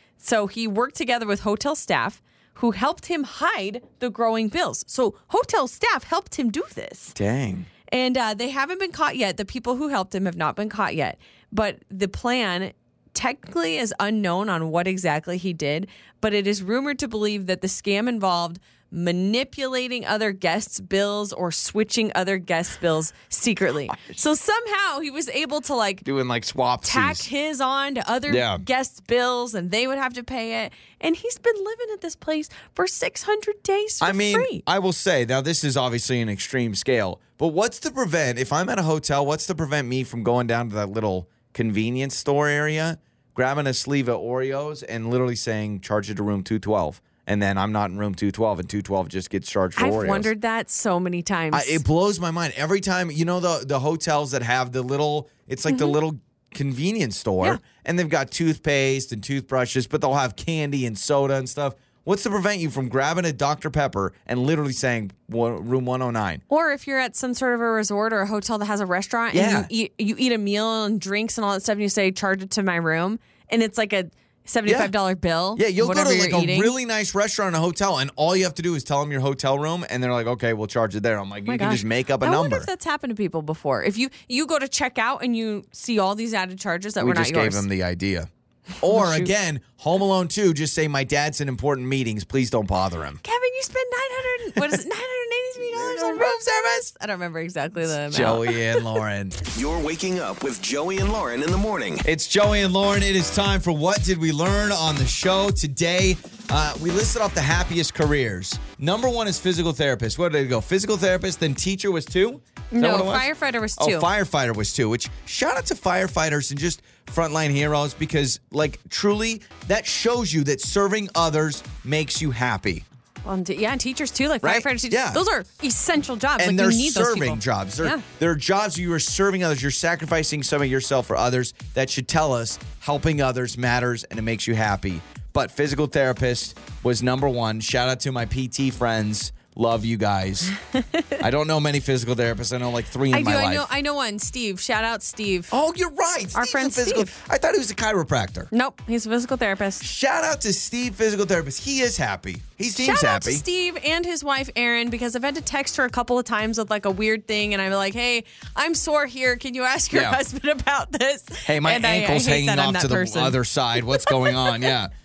So he worked together with hotel staff who helped him hide the growing bills. So hotel staff helped him do this. Dang. And uh, they haven't been caught yet. The people who helped him have not been caught yet. But the plan technically is unknown on what exactly he did. But it is rumored to believe that the scam involved manipulating other guests' bills or switching other guests' bills secretly. So somehow he was able to like Doing like swaps. tack his on to other Yeah. guests' bills and they would have to pay it. And he's been living at this place for 600 days for I mean, free. I will say now this is obviously an extreme scale, but what's to prevent if I'm at a hotel? What's to prevent me from going down to that little convenience store area, grabbing a sleeve of Oreos, and literally saying charge it to room two twelve, and then I'm not in room two twelve, and two twelve just gets charged for I've Oreos. wondered that so many times. I, it blows my mind every time. You know the the hotels that have the little. It's like the little convenience store Mm-hmm. Yeah. and they've got toothpaste and toothbrushes, but they'll have candy and soda and stuff. What's to prevent you from grabbing a Dr. Pepper and literally saying "Wa- room 109? Or if you're at some sort of a resort or a hotel that has a restaurant Yeah. and you eat, you eat a meal and drinks and all that stuff and you say, charge it to my room. And it's like a $75 bill. Yeah, you'll go whatever to you're like a eating. really nice restaurant and a hotel, and all you have to do is tell them your hotel room, and they're like, okay, we'll charge it there. I'm like, Oh my you can gosh. just make up a I number. wonder if that's happened to people before. If you you go to check out and you see all these added charges that we were not just yours. gave him the idea. Or again, Home Alone 2, just say, my dad's in important meetings. Please don't bother him. Kevin, you spent nine hundred what is it nine hundred eighty three dollars on room service? I don't remember exactly the amount. Joey and Lauren. You're waking up with Joey and Lauren in the morning. It's Joey and Lauren. It is time for What Did We Learn on the Show today? Uh, we listed off the happiest careers. Number one is physical therapist. Where did it go? Physical therapist, then teacher was two? Is that No, what it was? firefighter was Oh, two. firefighter was two, which shout out to firefighters and just frontline heroes because, like, truly, that shows you that serving others makes you happy. Well, and t- yeah, and teachers too, like Right? firefighters. Teachers, Yeah. those are essential jobs. and like they're you need those people. serving jobs. They're, Yeah. they're jobs you are serving others. You're sacrificing some of yourself for others. That should tell us helping others matters and it makes you happy. But physical therapist was number one. Shout out to my PT friends. Love you guys. I don't know many physical therapists. I know like three in I do. my life. I know. I know one. Steve. Shout out, Steve. oh, you're right. Our Steve's a friend physical. Steve. I thought he was a chiropractor. Nope, he's a physical therapist. Shout out to Steve, physical therapist. He is happy. He seems Shout out happy. to Steve and his wife Erin because I've had to text her a couple of times with like a weird thing, and I'm like, "Hey, I'm sore here. Can you ask your Yeah. husband about this?" Hey, my And I- I ankle's hate that hanging I'm off that to the person. other side. What's going on? Yeah.